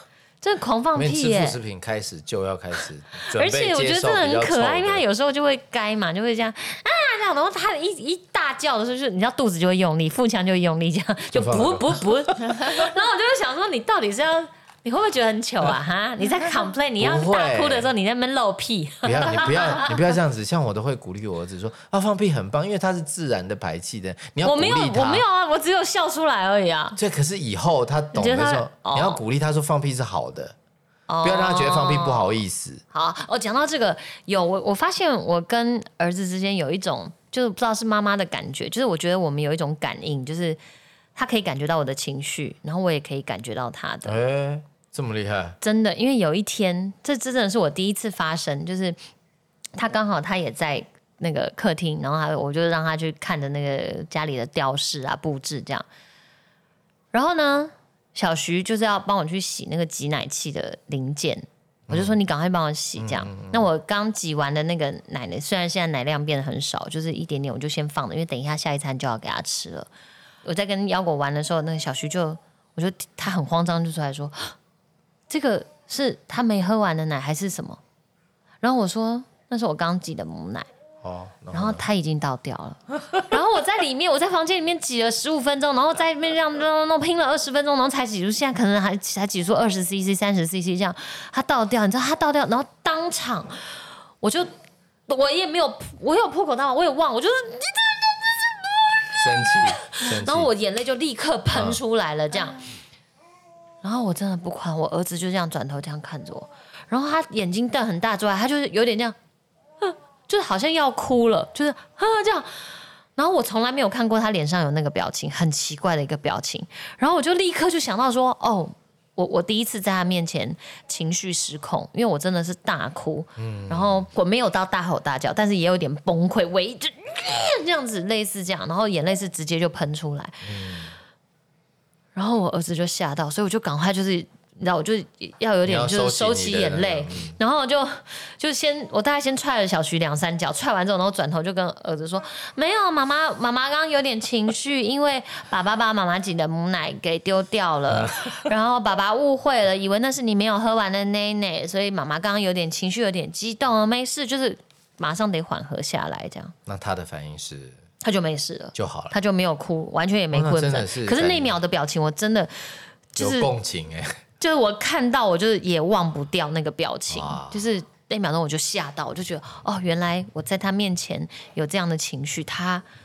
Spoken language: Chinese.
真的狂放没屁吃耶、副食品开始就要开始，准而备且我觉接得受真的比较很可爱，臭因为他的有时候就会该嘛，就会这样啊这样，然后他一一大叫的时候，就是你知道肚子就会用力，腹腔就会用力，这样就放不了不 不，然后我就会想说，你到底是要。你会不会觉得很糗啊？哈，你在 complain，你要不会大哭的时候，你在那边露屁，不要，你不要，你不要这样子。像我都会鼓励我儿子说：“啊，放屁很棒，因为它是自然的排气的。”你要我鼓没励有，他。我没有。啊，我只有笑出来而已啊。这可是以后他懂你觉的得他时候，哦你要鼓励他说放屁是好的，不不要让他觉得放屁不好意思。好，哦，讲到这个，有我我发现我跟儿子之间有一种，就是不知道是妈妈的感觉，就是我觉得我们有一种感应，就是他可以感觉到我的情绪，然后我也可以感觉到他的。哎，这么厉害，真的，因为有一天，这这真的是我第一次发生，就是他刚好他也在那个客厅，然后还我就让他去看着那个家里的吊饰啊布置这样，然后呢，小徐就是要帮我去洗那个挤奶器的零件。我就说你赶快帮我洗，这样。那我刚挤完的那个奶呢？虽然现在奶量变得很少，就是一点点，我就先放着，因为等一下下一餐就要给他吃了。我在跟腰果玩的时候，那个小徐就，我就他很慌张，就出来说：“这个是他没喝完的奶还是什么？然后我说那是我刚挤的母奶，哦，然然后后他已经倒掉了。然后我在里面，我在房间里面挤了十五分钟，然后在那边这样弄弄弄拼了二十分钟，然后才挤出现在可能还才挤出二十 cc、三十 cc 这样，他倒掉，你知道他倒掉，然后当场我就我也没有我有破口大骂，我也忘，我就是生气，生气。嗯然后我眼泪就立刻喷出来了，这样。然后我真的不管，我儿子就这样转头这样看着我，然后他眼睛瞪很大之外，他就是有点这样，哼就是好像要哭了，就是啊这样。然后我从来没有看过他脸上有那个表情，很奇怪的一个表情。然后我就立刻就想到说，哦，我我第一次在他面前情绪失控，因为我真的是大哭，嗯然后我没有到大吼大叫，但是也有点崩溃，唯一就这样子类似这样，然后眼泪是直接就喷出来，嗯然后我儿子就吓到，所以我就赶快就是，你知道，我就要有点你要就是收收起起你的嗯眼泪，那然后我就就先我大概先踹了小徐两三脚，踹完之后，然后转头就跟儿子说：“没有，妈妈，妈妈刚刚有点情绪，因为爸爸把妈妈挤的母奶给丢掉 了，然后爸爸误会了，以为那是你没有喝完的奶奶，所以妈妈刚刚有点情绪，有点激动，没事，就是马上得缓和下来，这样那他的反应是他就没事了。”就好了，他就没有哭，完全也没哦那哭真分的是可是感那人秒的表情，我真的就是有共情哎，就是我看到，我就是也忘不掉那个表情哇，就是那秒钟我就吓到，我就觉得哦，原来我在他面前有这样的情绪，他